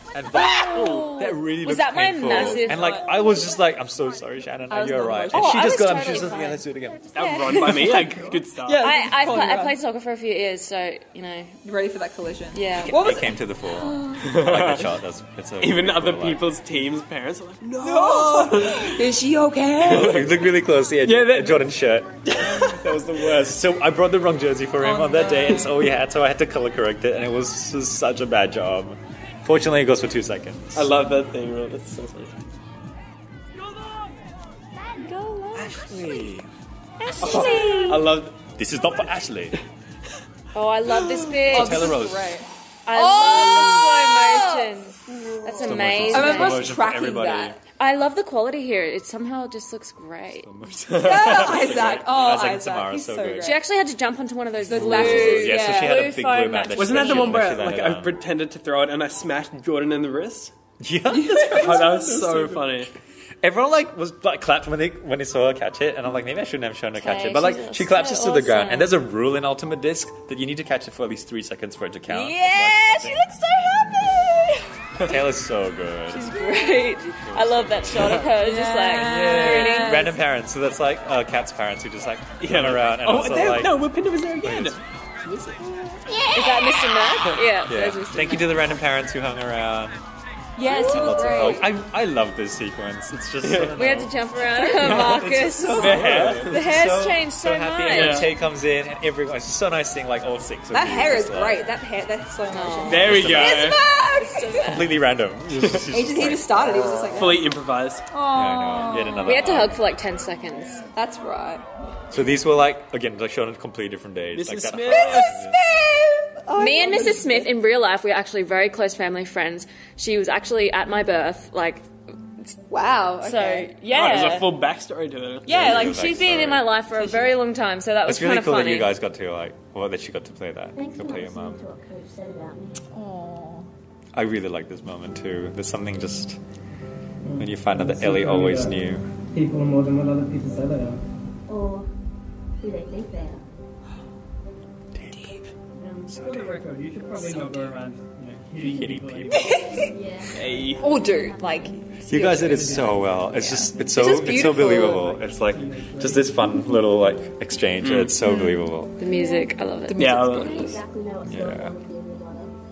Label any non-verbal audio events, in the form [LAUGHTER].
And that, oh, that really Was looked that my massive- And like, uh, I was just like, I'm so sorry, Shannon. I was You're not right. emotional. And she Oh, I just got up. She totally was like, yeah, let's do it again. That run by me, like, good stuff. Yeah, I, I, calm pla- I played soccer for a few years, so, you know, You ready for that collision? yeah. What was it came to the fore. [GASPS] Like that shot. That's it's a Even really other cool, like- people's teams' parents are like, no. Is she okay? [LAUGHS] Look really closely at, Yeah, that- at Jordan's shirt. [LAUGHS] that was the worst. So I brought the wrong jersey for him Oh, on that day, no. and so he had, so I had to color correct it, and it was such a bad job. Fortunately, it goes for two seconds. I love that thing, bro. That's so funny. Ashley. I love. This is not for Ashley. [LAUGHS] Oh, I love this [GASPS] bit. Oh, Taylor this Rose. great. I love the slow motion. That's amazing. I remember us Promotion for tracking everybody. that. I love the quality here. It somehow just looks great. Yeah, [LAUGHS] oh, [LAUGHS] Isaac. Oh, Isaac and Isaac. Samara, He's so so great. She actually had to jump onto one of those blue. lashes. Yeah, so she Yeah. had a Blue big foam blue mat. that she- Wasn't that the she- one that where she like landed I on. pretended to throw it and I smashed Jordan in the wrist? [LAUGHS] Yeah. Oh, that was so funny. Everyone like was like clapped when they when they saw her catch it, and I'm like maybe I shouldn't have shown her catch it, but like she's she claps so to the ground, awesome. and there's a rule in Ultimate Disc that you need to catch it for at least three seconds for it to count. Yeah, she looks so happy. Like, [LAUGHS] Taylor's so good. She's great. I love that shot of her just like grinning. Random parents, so that's like uh, Cat's parents who just like [LAUGHS] run around and Oh, also there, like. no, Whippinda was there again. Please. Is that Mr. Mac? Yeah, Yeah. there's Mr. Thank you to the random parents who hung around. Yes, he was Lots of great. hugs. I, I love this sequence. It's just so We had to jump around Marcus. the hair. The hair's so, changed so, happy. much. And Yeah. then Tay comes in, and everyone. It's so nice seeing like all six. Of That you hair is just, like, great. That hair, that slow motion. There we go. Max! Completely random. [LAUGHS] He just, he just started. He was just like, Fully improvised. Yeah, I know. Yet another We had to hug. hug for like 10 seconds. that's right. So these were like again like shown on completely different days. Mrs. Like that Smith. hug. Oh, Me and Mrs. Smith in real life, we're actually very close family friends. She was actually at my birth, like, Wow. so Okay. Oh, yeah. there's a full backstory to it. yeah, Yeah, like she's been in my life for a very long time, so that was It's really kind of cool funny. that you guys got to like, well, that she got to play that, Thanks to for play your listening mum. to what Coach said about me. I really like this moment too. There's something just mm. when you find out that Ellie always knew. People are more than what other people say they are. Or who they think they are. For the record, you should probably not go around you know, hitting, Hitting people. people. [LAUGHS] Yeah. Hey. Or do like. You guys did it so well. It's just it's so It's it's, so believable. It's like just this fun little like exchange. Mm. It's so mm. believable. The music, I love it. Yeah, I I love don't it. exactly know what's Yeah. going on with you and your mother,